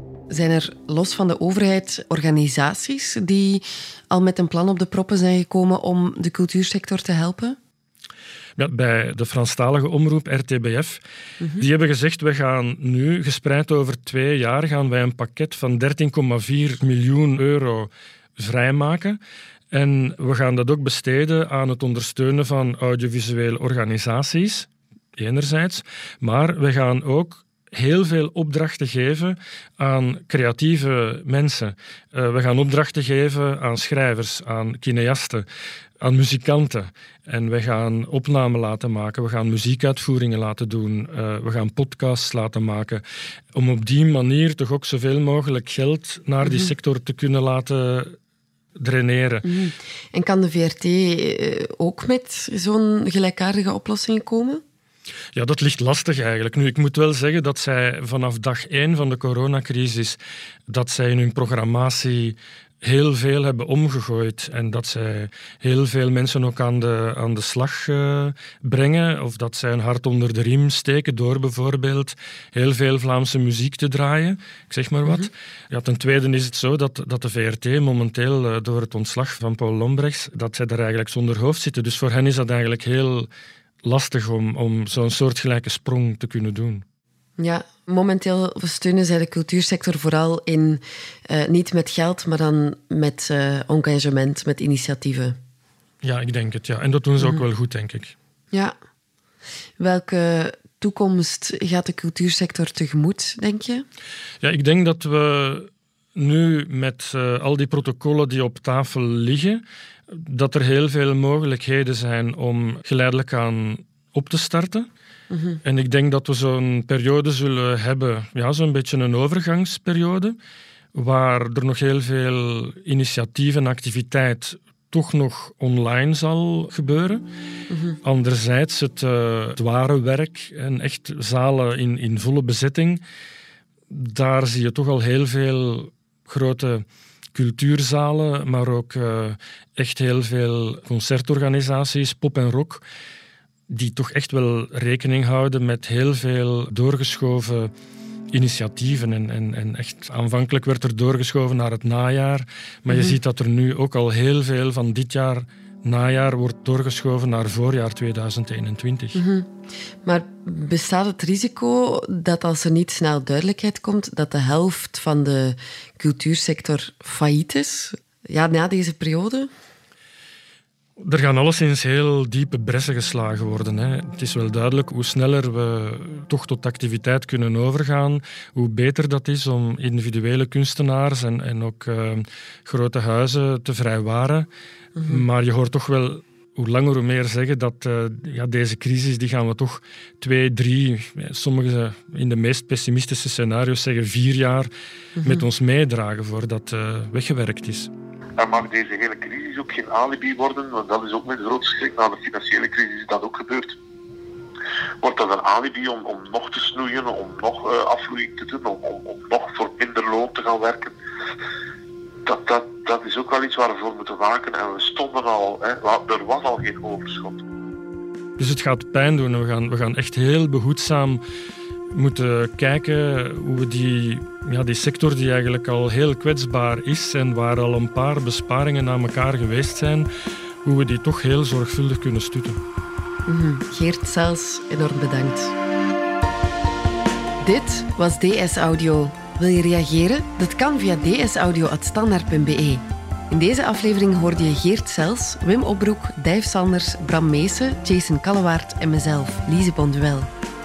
Zijn er los van de overheid organisaties die al met een plan op de proppen zijn gekomen om de cultuursector te helpen? Ja, bij de Franstalige omroep RTBF. Die hebben gezegd, we gaan nu, gespreid over twee jaar, gaan wij een pakket van 13,4 miljoen euro vrijmaken. En we gaan dat ook besteden aan het ondersteunen van audiovisuele organisaties, enerzijds. Maar we gaan ook heel veel opdrachten geven aan creatieve mensen. Uh, we gaan opdrachten geven aan schrijvers, aan cineasten, aan muzikanten. En we gaan opnamen laten maken, we gaan muziekuitvoeringen laten doen, uh, we gaan podcasts laten maken. Om op die manier toch ook zoveel mogelijk geld naar die -hmm. sector te kunnen laten draineren. Mm -hmm. En kan de VRT uh, ook met zo'n gelijkaardige oplossing komen? Ja, dat ligt lastig eigenlijk. Nu, ik moet wel zeggen dat zij vanaf dag één van de coronacrisis, dat zij in hun programmatie heel veel hebben omgegooid en dat zij heel veel mensen ook aan de, aan de slag uh, brengen of dat zij een hart onder de riem steken door bijvoorbeeld heel veel Vlaamse muziek te draaien, ik zeg maar wat. Mm -hmm. ja, ten tweede is het zo dat, dat de VRT momenteel uh, door het ontslag van Paul Lombrechts, dat zij er eigenlijk zonder hoofd zitten. Dus voor hen is dat eigenlijk heel lastig om, om zo'n soortgelijke sprong te kunnen doen. Ja, momenteel steunen zij de cultuursector vooral in, uh, niet met geld, maar dan met uh, engagement, met initiatieven. Ja, ik denk het, ja. En dat doen ze ook mm. wel goed, denk ik. Ja. Welke toekomst gaat de cultuursector tegemoet, denk je? Ja, ik denk dat we nu met uh, al die protocollen die op tafel liggen, dat er heel veel mogelijkheden zijn om geleidelijk aan op te starten. En ik denk dat we zo'n periode zullen hebben, ja, zo'n beetje een overgangsperiode, waar er nog heel veel initiatief en activiteit toch nog online zal gebeuren. Anderzijds het, uh, het ware werk en echt zalen in, in volle bezetting, daar zie je toch al heel veel grote cultuurzalen, maar ook uh, echt heel veel concertorganisaties, pop en rock, die toch echt wel rekening houden met heel veel doorgeschoven initiatieven. En, en, en echt aanvankelijk werd er doorgeschoven naar het najaar, maar je ziet dat er nu ook al heel veel van dit jaar najaar wordt doorgeschoven naar voorjaar 2021. Mm-hmm. Maar bestaat het risico dat als er niet snel duidelijkheid komt, dat de helft van de cultuursector failliet is? Ja, na deze periode? Er gaan alleszins heel diepe bressen geslagen worden. Hè. Het is wel duidelijk hoe sneller we toch tot activiteit kunnen overgaan, hoe beter dat is om individuele kunstenaars en, en ook uh, grote huizen te vrijwaren. Mm-hmm. Maar je hoort toch wel hoe langer hoe meer zeggen dat uh, ja, deze crisis die gaan we toch twee, drie, sommige in de meest pessimistische scenario's zeggen vier jaar mm-hmm. met ons meedragen voordat het uh, weggewerkt is. Dan mag deze hele crisis ook geen alibi worden, want dat is ook met grootste schrik na de financiële crisis dat ook gebeurt. Wordt dat een alibi om, om nog te snoeien, om nog uh, afvloeiing te doen, om, om, om nog voor minder loon te gaan werken? Dat, dat, dat is ook wel iets waar we voor moeten waken. En we stonden al, hè, er was al geen overschot. Dus het gaat pijn doen. We gaan, we gaan echt heel behoedzaam moeten kijken hoe we die, ja, die sector die eigenlijk al heel kwetsbaar is en waar al een paar besparingen naar elkaar geweest zijn, hoe we die toch heel zorgvuldig kunnen stutten. Mm-hmm. Geert Sels, enorm bedankt. Dit was DS Audio. Wil je reageren? Dat kan via dsaudio.standaard.be. In deze aflevering hoorde je Geert Sels, Wim Opbroek, Dijf Sanders, Bram Meesen, Jason Kallewaard en mezelf, Lise Bonduel.